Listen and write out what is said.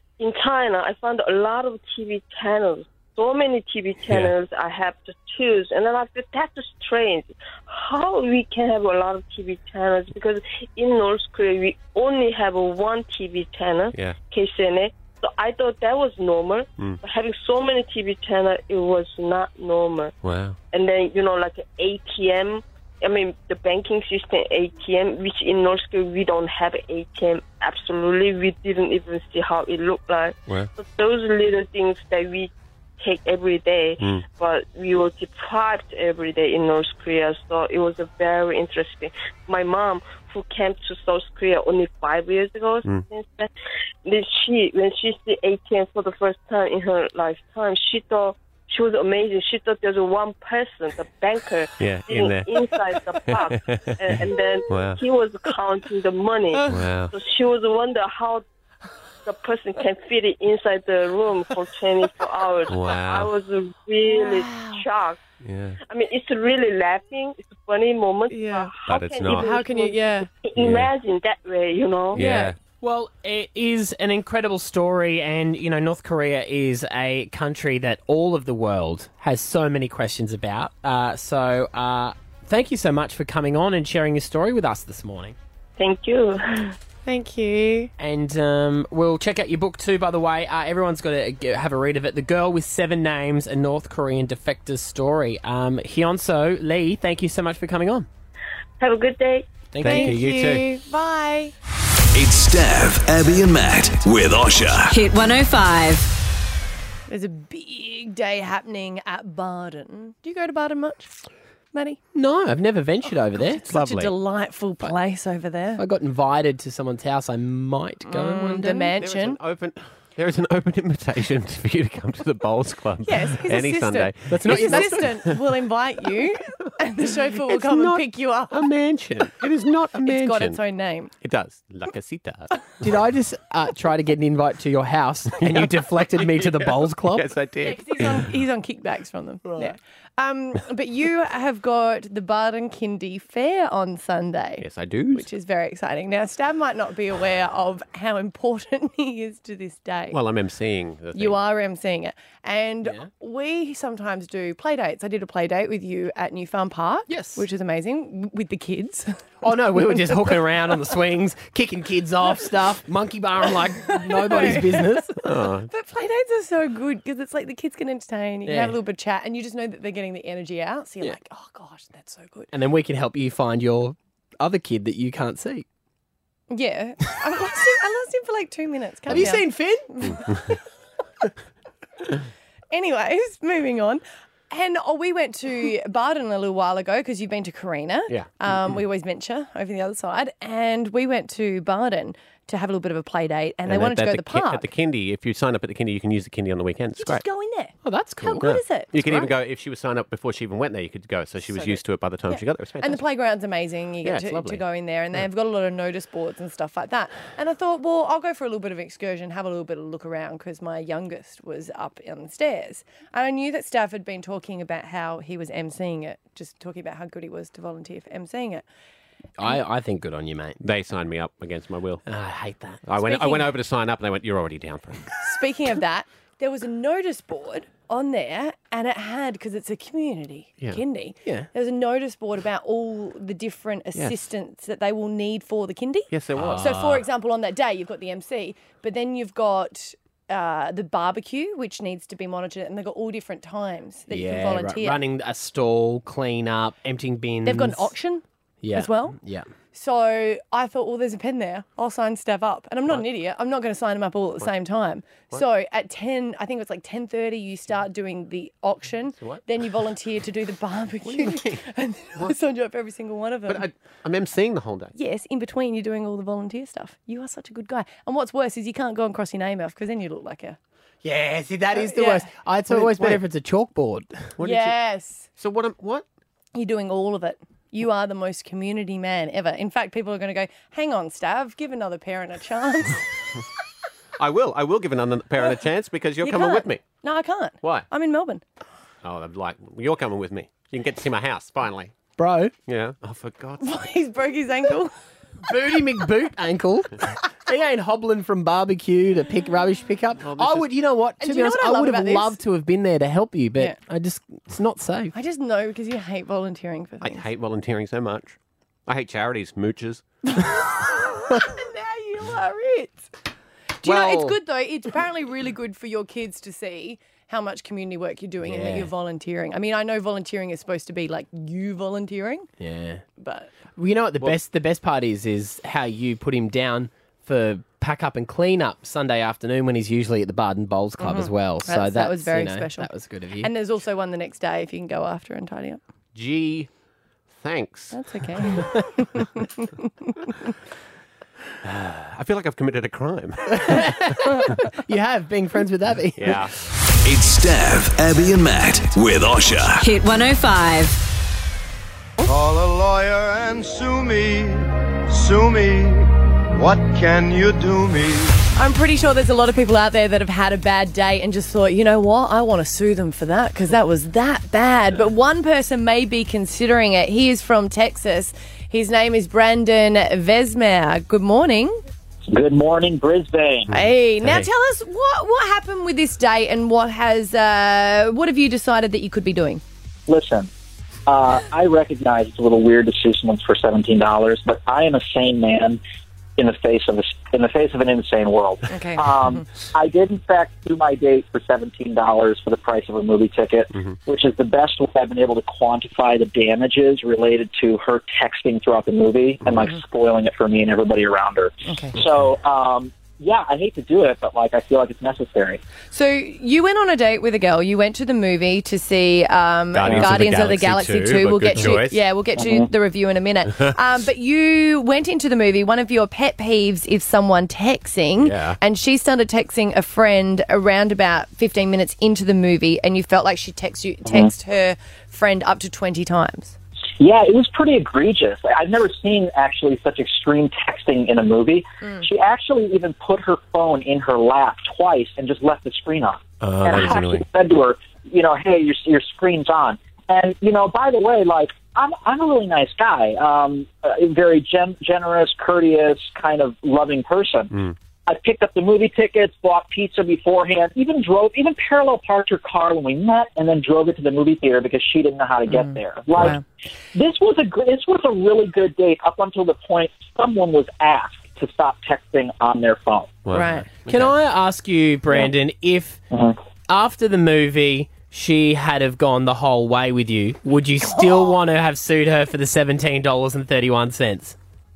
in China, I found a lot of TV channels. So many TV channels I have to choose. And then I feel that's strange. How we can have a lot of TV channels? Because in North Korea, we only have one TV channel, Yeah. KCNA. So I thought that was normal. Mm. But having so many TV channels, it was not normal Wow. and then you know like ATM. I mean the banking system ATM, which in North Korea we don't have ATM. Absolutely, we didn't even see how it looked like. Wow. So those little things that we take every day, Hmm. Mm. but we were deprived every day in North Korea. So it was a very interesting. My mom, who came to South Korea only five years ago, Hmm. Mm. since then, then she when she see ATM for the first time in her lifetime, she thought she was amazing. She thought there's one person, the banker, Yeah, in sitting there. inside the box, and, and then Wow. he was counting the money. Wow. So she was wonder how the person can fit it inside the room for 24 hours. Wow. I was really shocked. Yeah. I mean, it's really laughing. It's a funny moment. Yeah. How But it's can not. even How can you- Yeah. Imagine that way, you know. Well, it is an incredible story, and you know, North Korea is a country that all of the world has so many questions about. Uh, so, uh, thank you so much for coming on and sharing your story with us this morning. Thank you. Thank you. And um, we'll check out your book too, by the way. Uh, everyone's got to g- have a read of it. The Girl with Seven Names, a North Korean Defector's Story. Um, Hyunso Lee, thank you so much for coming on. Have a good day. Thank Thank you. you. You too. Bye. It's Stav, Abby, and Matt with Osha. Hit 105. There's a big day happening at Baden. Do you go to Baden much, Maddie? No, Oh, I've never ventured over there. It's Such a delightful place over there. If I got invited to someone's house, I might go Mm, one the day. mansion. open. There is an open invitation for you to come to the Bowls Club Yes, his any assistant. Sunday. his assistant will invite you, and the chauffeur will It's come and not pick you up. A mansion. It is not a It's mansion. got its own name. It does. La Casita. Did I just uh, try to get an invite to your house and you deflected me to the bowls club? Yes, I did. He's on, he's on kickbacks from them. Yeah. Um, but you have got the Baden Kindy Fair on Sunday. Yes, I do. Which is very exciting. Now, Stan might not be aware of how important he is to this day. Well, I'm emceeing the thing. You are emceeing it. And we sometimes do play dates. I did a play date with you at New Farm Park. Yes. Which is amazing w- with the kids. Oh no, we were just hooking around on the swings, kicking kids off, stuff, monkey barring like nobody's business. Oh, But play dates are so good because it's like the kids can entertain, you can Yeah. have a little bit of chat, and you just know that they're getting the energy out. So you're Yeah. like, oh gosh, that's so good. And then we can help you find your other kid that you can't see. Yeah. I lost him, I lost him for like two minutes. Calm Have you down. seen Finn? Anyways, moving on. And oh, we went to Baden a little while ago because you've been to Karina. Yeah. Mm-hmm. Um, we always venture over the other side. And we went to Baden to have a little bit of a play date. And, they at- wanted to at go to the ki- park. At the kindy, if you sign up at the kindy, you can use the kindy on the weekends. It's great. Just go in there. Oh, that's How good is it? You could even go if she was signed up before she even went there. You could go, so she was used to it by the time she got there. It was And the fantastic. playground's amazing. You Yeah, get it's to, to lovely. go in there, and they've got a lot of notice boards and stuff like that. And I thought, well, I'll go for a little bit of excursion, have a little bit of look around, because my youngest was up on the stairs. And I knew that Staff had been talking about how he was emceeing it, just talking about how good he was to volunteer for emceeing it. I, I think good on you, mate. Ah, they signed me up against my will. I hate that. I went. I Speaking- went over to sign up, and they went, "You're already down for it." Speaking of that, there was a notice board on there, and it had because it's a community Yeah. kindy. Yeah. There was a notice board about all the different assistance that they will need for the kindy. Yes, there was. So, for example, on that day you've got the MC, but then you've got. Uh, the barbecue, which needs to be monitored, and they've got all different times that you can Yeah, right. volunteer. running a stall, clean up, emptying bins. They've got an auction yeah. as well. Yeah. So I thought, well, there's a pen there. I'll sign Stav up, and I'm not an idiot. I'm not going to sign him up all at the same time. So at ten, I think it was like ten thirty, you start doing the auction. Then you volunteer to do the barbecue, and then I signed you up for every single one of them. But I, I'm emceeing the whole day. yes, in between, you're doing all the volunteer stuff. You are such a good guy. And what's worse is you can't go and cross your name off because then you look like a Yeah, see, that is the Yeah. worst. I- It's always wait. better if it's a chalkboard. What did you- yes. so what? am- What? You're doing all of it. You are the most community man ever. In fact, people are going to go, hang on, Stav, give another parent a chance. I will. I will give another parent a chance because you're You coming with can't. me. No, I can't. Why? I'm in Melbourne. Oh, I'm like you're coming with me. You can get to see my house finally. Bro, Yeah. Oh, for God's sake. He's broke his ankle. Booty McBoot ankle. He ain't hobbling from barbecue to pick rubbish pickup. I is- would, you know what? To do be you know honest, what I I, love would about have this? loved to have been there to help you, but Yeah. I just, it's not safe. I just know because you hate volunteering for I things. hate volunteering so much. I hate charities, mooches. and now you are it. Do you know, Well- it's good though. It's apparently really good for your kids to see how much community work you're doing and that Yeah. you're volunteering. I mean, I know volunteering is supposed to be like you volunteering, Yeah. but Well, you know what the best the best part is is how you put him down for pack up and clean up Sunday afternoon when he's usually at the Barden Bowls Club as well. so Mm-hmm. That's- that was that's, very you know, special. That was good of you. and there's also one the next day if you can go after and tidy up. Gee, thanks. That's okay. I feel like I've committed a crime. you have being friends with Abby. yeah. It's Stav, Abby, and Matt with Osha. Hit 105. Call a lawyer and sue me, sue me. What can you do me? I'm pretty sure there's a lot of people out there that have had a bad day and just thought, you know what, I want to sue them for that because that was that bad. But one person may be considering it. He is from Texas. His name is Brandon Vesmer. Good morning. Good morning, Brisbane. Hey, now Hey. tell us what what happened with this day and what has uh, what have you decided that you could be doing? Listen, uh, I recognize it's a little weird to sue someone for seventeen dollars, but I am a sane man. in the face of a, in the face of an insane world. Okay. Um, I did in fact do my date for seventeen dollars for the price of a movie ticket, Mm-hmm. which is the best way I've been able to quantify the damages related to her texting throughout the movie and like Mhm. spoiling it for me and everybody around her. Mm-hmm. Okay. So um, yeah, I hate to do it, but like I feel like it's necessary. So you went on a date with a girl. You went to the movie to see um, Guardians Guardians, of the of the Galaxy Galaxy 2, Two. but We'll good get to choice. yeah, we'll get to Mhm. the review in a minute. um, but you went into the movie. One of your pet peeves is someone texting, Yeah. and she started texting a friend around about fifteen minutes into the movie, and you felt like she text you text her friend up to twenty times. Yeah, it was pretty egregious. Like, I've never seen actually such extreme texting in a movie. Hmm. She actually even put her phone in her lap twice and just left the screen on. Oh, and that I is annoying. actually said to her, you know, hey, your your screen's on. And you know, by the way, like I'm I'm a really nice guy, um, uh, very gen- generous, courteous, kind of loving person. Hmm. I picked up the movie tickets, bought pizza beforehand, even drove, even parallel parked her car when we met, and then drove it to the movie theater because she didn't know how to get Mm. there. Like this was a gr- this was a really good date up until the point someone was asked to stop texting on their phone. Right. Can I ask you, Brandon, if Uh-huh. after the movie she had have gone the whole way with you, would you still Oh. want to have sued her for the seventeen dollars and thirty one cents?